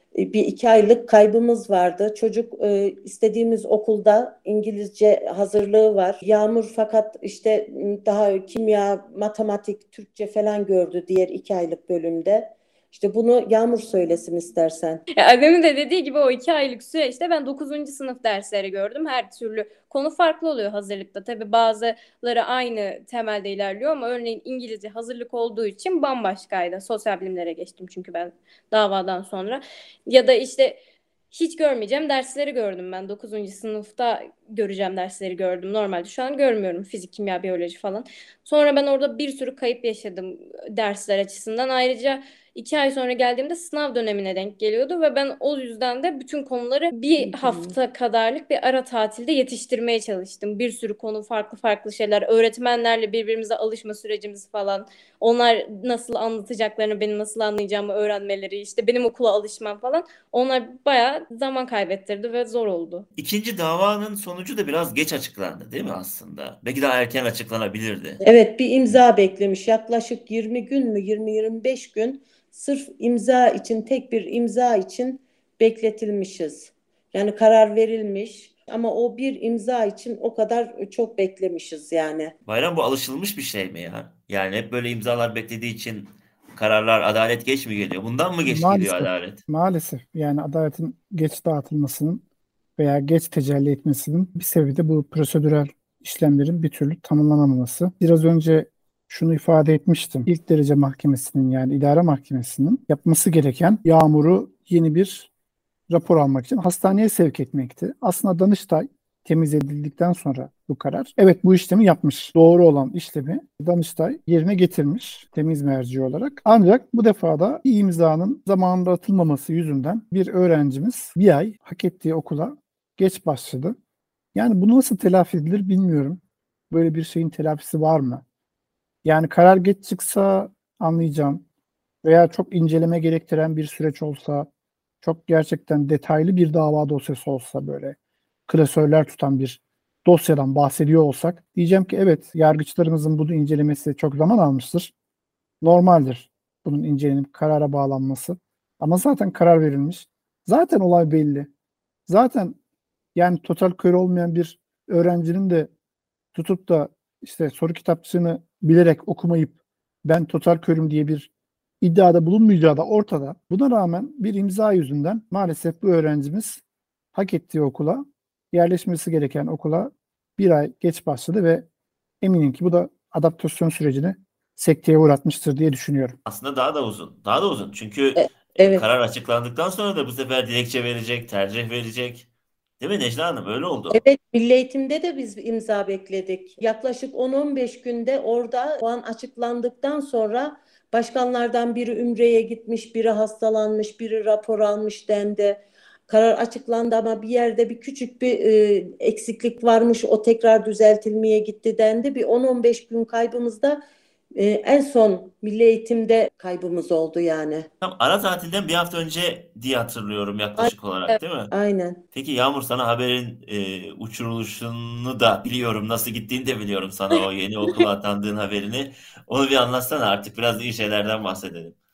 e, bir iki aylık kaybımız vardı. Çocuk e, istediğimiz okulda İngilizce hazırlığı var. Yağmur fakat işte daha kimya, matematik, Türkçe falan gördü diğer iki aylık bölümde. İşte bunu Yağmur söylesin istersen. Ya Adem'in de dediği gibi o iki aylık süreçte ben 9. sınıf dersleri gördüm. Her türlü konu farklı oluyor hazırlıkta. Tabii bazıları aynı temelde ilerliyor ama örneğin İngilizce hazırlık olduğu için bambaşkaydı. Sosyal bilimlere geçtim çünkü ben davadan sonra. Ya da işte hiç görmeyeceğim dersleri gördüm ben. 9. sınıfta göreceğim dersleri gördüm. Normalde şu an görmüyorum fizik, kimya, biyoloji falan. Sonra ben orada bir sürü kayıp yaşadım dersler açısından. Ayrıca iki ay sonra geldiğimde sınav dönemine denk geliyordu ve ben o yüzden de bütün konuları bir hafta kadarlık bir ara tatilde yetiştirmeye çalıştım. Bir sürü konu, farklı farklı şeyler, öğretmenlerle birbirimize alışma sürecimiz falan. Onlar nasıl anlatacaklarını, benim nasıl anlayacağımı öğrenmeleri, işte benim okula alışmam falan. Onlar bayağı zaman kaybettirdi ve zor oldu. İkinci davanın sonucu da biraz geç açıklandı değil mi aslında? Belki daha erken açıklanabilirdi. Evet bir imza beklemiş. Yaklaşık 20 gün mü 20-25 gün sırf imza için tek bir imza için bekletilmişiz. Yani karar verilmiş ama o bir imza için o kadar çok beklemişiz yani. Bayram bu alışılmış bir şey mi ya? Yani hep böyle imzalar beklediği için kararlar adalet geç mi geliyor? Bundan mı geç geliyor Maalesef. adalet? Maalesef yani adaletin geç dağıtılmasının veya geç tecelli etmesinin bir sebebi de bu prosedürel işlemlerin bir türlü tanımlanamaması. Biraz önce şunu ifade etmiştim. İlk derece mahkemesinin yani idare mahkemesinin yapması gereken Yağmur'u yeni bir rapor almak için hastaneye sevk etmekti. Aslında Danıştay temiz edildikten sonra bu karar. Evet bu işlemi yapmış. Doğru olan işlemi Danıştay yerine getirmiş temiz merci olarak. Ancak bu defada bir imzanın zamanında atılmaması yüzünden bir öğrencimiz bir ay hak ettiği okula geç başladı. Yani bu nasıl telafi edilir bilmiyorum. Böyle bir şeyin telafisi var mı? Yani karar geç çıksa anlayacağım. Veya çok inceleme gerektiren bir süreç olsa, çok gerçekten detaylı bir dava dosyası olsa böyle klasörler tutan bir dosyadan bahsediyor olsak diyeceğim ki evet yargıçlarımızın bunu incelemesi çok zaman almıştır. Normaldir bunun incelenip karara bağlanması. Ama zaten karar verilmiş. Zaten olay belli. Zaten yani total kör olmayan bir öğrencinin de tutup da işte soru kitapçığını bilerek okumayıp ben total körüm diye bir iddiada bulunmayacağı da ortada. Buna rağmen bir imza yüzünden maalesef bu öğrencimiz hak ettiği okula, yerleşmesi gereken okula bir ay geç başladı ve eminim ki bu da adaptasyon sürecini sekteye uğratmıştır diye düşünüyorum. Aslında daha da uzun. Daha da uzun. Çünkü E, evet. karar açıklandıktan sonra da bu sefer dilekçe verecek, tercih verecek. Değil mi Necla Hanım? Öyle oldu. Evet, Milli Eğitim'de de biz imza bekledik. Yaklaşık 10-15 günde orada puan açıklandıktan sonra Başkanlardan biri Ümre'ye gitmiş, biri hastalanmış, biri rapor almış dendi. Karar açıklandı ama bir yerde bir küçük bir e, eksiklik varmış. O tekrar düzeltilmeye gitti dendi. Bir 10-15 gün kaybımızda e, en son milli eğitimde kaybımız oldu yani. Tam ara tatilden bir hafta önce diye hatırlıyorum yaklaşık olarak değil mi? Aynen. Peki Yağmur sana haberin e, uçuruluşunu da biliyorum. Nasıl gittiğini de biliyorum sana o yeni okula atandığın haberini. Onu bir anlatsana artık biraz iyi şeylerden bahsedelim.